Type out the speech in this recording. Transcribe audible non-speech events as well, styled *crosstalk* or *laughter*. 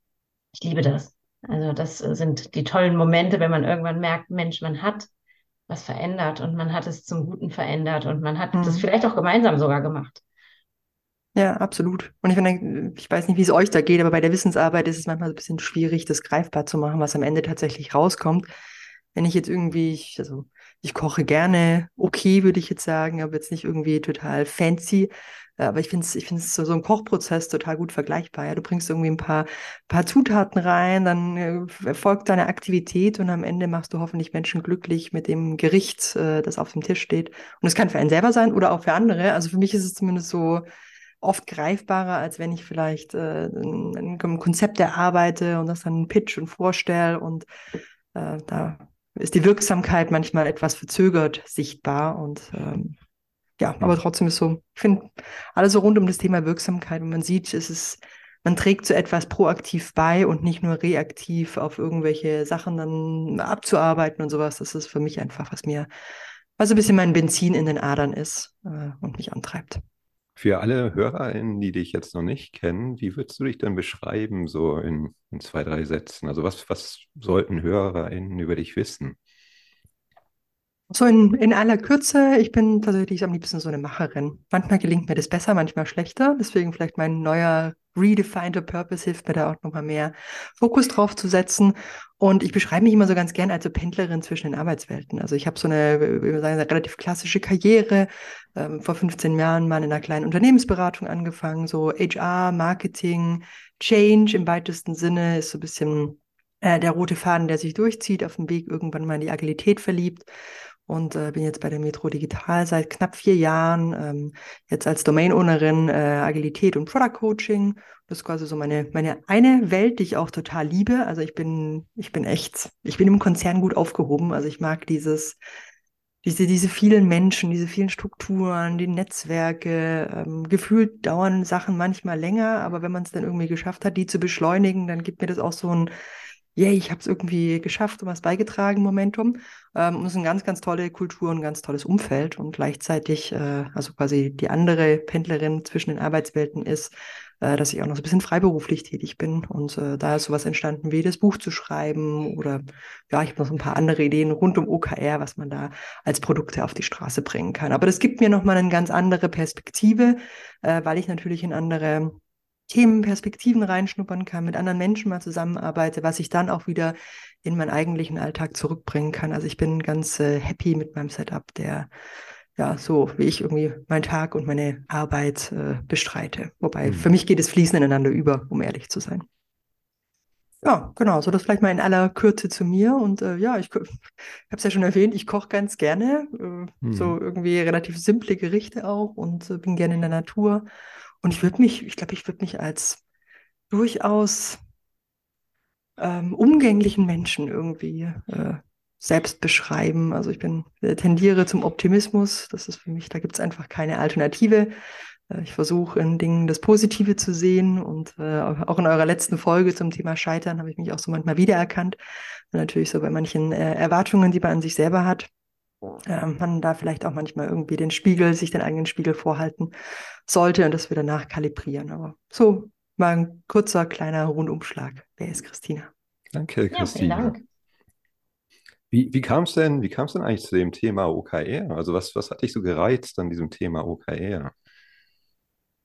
Ich liebe das. Also das sind die tollen Momente, wenn man irgendwann merkt, Mensch, man hat was verändert und man hat es zum Guten verändert und man hat mhm. das vielleicht auch gemeinsam sogar gemacht. Ja, absolut. Und ich finde, ich weiß nicht, wie es euch da geht, aber bei der Wissensarbeit ist es manchmal ein bisschen schwierig, das greifbar zu machen, was am Ende tatsächlich rauskommt. Wenn ich jetzt irgendwie, also ich koche gerne, okay, würde ich jetzt sagen, aber jetzt nicht irgendwie total fancy. Aber ich finde es ich find's so, so ein Kochprozess total gut vergleichbar. Ja? Du bringst irgendwie ein paar, paar Zutaten rein, dann äh, erfolgt deine Aktivität und am Ende machst du hoffentlich Menschen glücklich mit dem Gericht, äh, das auf dem Tisch steht. Und es kann für einen selber sein oder auch für andere. Also für mich ist es zumindest so, oft greifbarer, als wenn ich vielleicht äh, ein, ein, Konzept erarbeite und das dann pitch und vorstelle. Und äh, da ist die Wirksamkeit manchmal etwas verzögert sichtbar. Und ähm, ja, aber trotzdem ist so, ich finde, alles so rund um das Thema Wirksamkeit, wenn man sieht, es ist, man trägt zu etwas proaktiv bei und nicht nur reaktiv auf irgendwelche Sachen dann abzuarbeiten und sowas. Das ist für mich einfach, was mir, was so ein bisschen mein Benzin in den Adern ist äh, und mich antreibt. Für alle HörerInnen, die dich jetzt noch nicht kennen, wie würdest du dich denn beschreiben, so in, in zwei, drei Sätzen? Also was, was sollten HörerInnen über dich wissen? So in, in aller Kürze, ich bin tatsächlich am liebsten so eine Macherin. Manchmal gelingt mir das besser, manchmal schlechter. Deswegen vielleicht mein neuer Redefine the Purpose hilft mir da auch nochmal mehr Fokus drauf zu setzen. Und ich beschreibe mich immer so ganz gern als so Pendlerin zwischen den Arbeitswelten. Also ich habe so eine, wie wir sagen, eine relativ klassische Karriere. Ähm, vor 15 Jahren mal in einer kleinen Unternehmensberatung angefangen, so HR, Marketing, Change im weitesten Sinne ist so ein bisschen äh, der rote Faden, der sich durchzieht, auf dem Weg irgendwann mal in die Agilität verliebt und äh, bin jetzt bei der Metro Digital seit knapp vier Jahren, ähm, jetzt als Domain-Ownerin äh, Agilität und Product Coaching. Das ist quasi so meine, meine eine Welt, die ich auch total liebe. Also ich bin, ich bin echt, ich bin im Konzern gut aufgehoben. Also ich mag dieses, diese, diese vielen Menschen, diese vielen Strukturen, die Netzwerke, ähm, gefühlt dauern Sachen manchmal länger, aber wenn man es dann irgendwie geschafft hat, die zu beschleunigen, dann gibt mir das auch so ein yay, ich habe es irgendwie geschafft und was beigetragen, Momentum. Ähm, und es ist eine ganz, ganz tolle Kultur und ein ganz tolles Umfeld. Und gleichzeitig, äh, also quasi die andere Pendlerin zwischen den Arbeitswelten ist, äh, dass ich auch noch so ein bisschen freiberuflich tätig bin. Und äh, da ist sowas entstanden, wie das Buch zu schreiben oder ja, ich habe noch so ein paar andere Ideen rund um OKR, was man da als Produkte auf die Straße bringen kann. Aber das gibt mir nochmal eine ganz andere Perspektive, äh, weil ich natürlich in andere Themen, Perspektiven reinschnuppern kann, mit anderen Menschen mal zusammenarbeite, was ich dann auch wieder in meinen eigentlichen Alltag zurückbringen kann. Also ich bin ganz äh, happy mit meinem Setup, der ja so wie ich irgendwie meinen Tag und meine Arbeit äh, bestreite. Wobei mhm. für mich geht es fließend ineinander über, um ehrlich zu sein. Ja, genau, so das vielleicht mal in aller Kürze zu mir. Und äh, ja, ich, *laughs* ich habe es ja schon erwähnt, ich koche ganz gerne, äh, mhm. so irgendwie relativ simple Gerichte auch und äh, bin gerne in der Natur und ich würde mich, ich glaube, ich würde mich als durchaus ähm, umgänglichen Menschen irgendwie äh, selbst beschreiben. Also ich bin, äh, tendiere zum Optimismus. Das ist für mich, da gibt es einfach keine Alternative. Äh, ich versuche in Dingen das Positive zu sehen und äh, auch in eurer letzten Folge zum Thema Scheitern habe ich mich auch so manchmal wiedererkannt. Und natürlich so bei manchen äh, Erwartungen, die man an sich selber hat äh, man da vielleicht auch manchmal irgendwie den Spiegel, sich den eigenen Spiegel vorhalten sollte und das wieder nachkalibrieren. Aber so mal ein kurzer, kleiner Rundumschlag. Wer ist Christina? Danke, Christina. Ja, Dank. Wie, wie kam es denn, wie denn eigentlich zu dem Thema OKR? Also was, was hat dich so gereizt an diesem Thema OKR?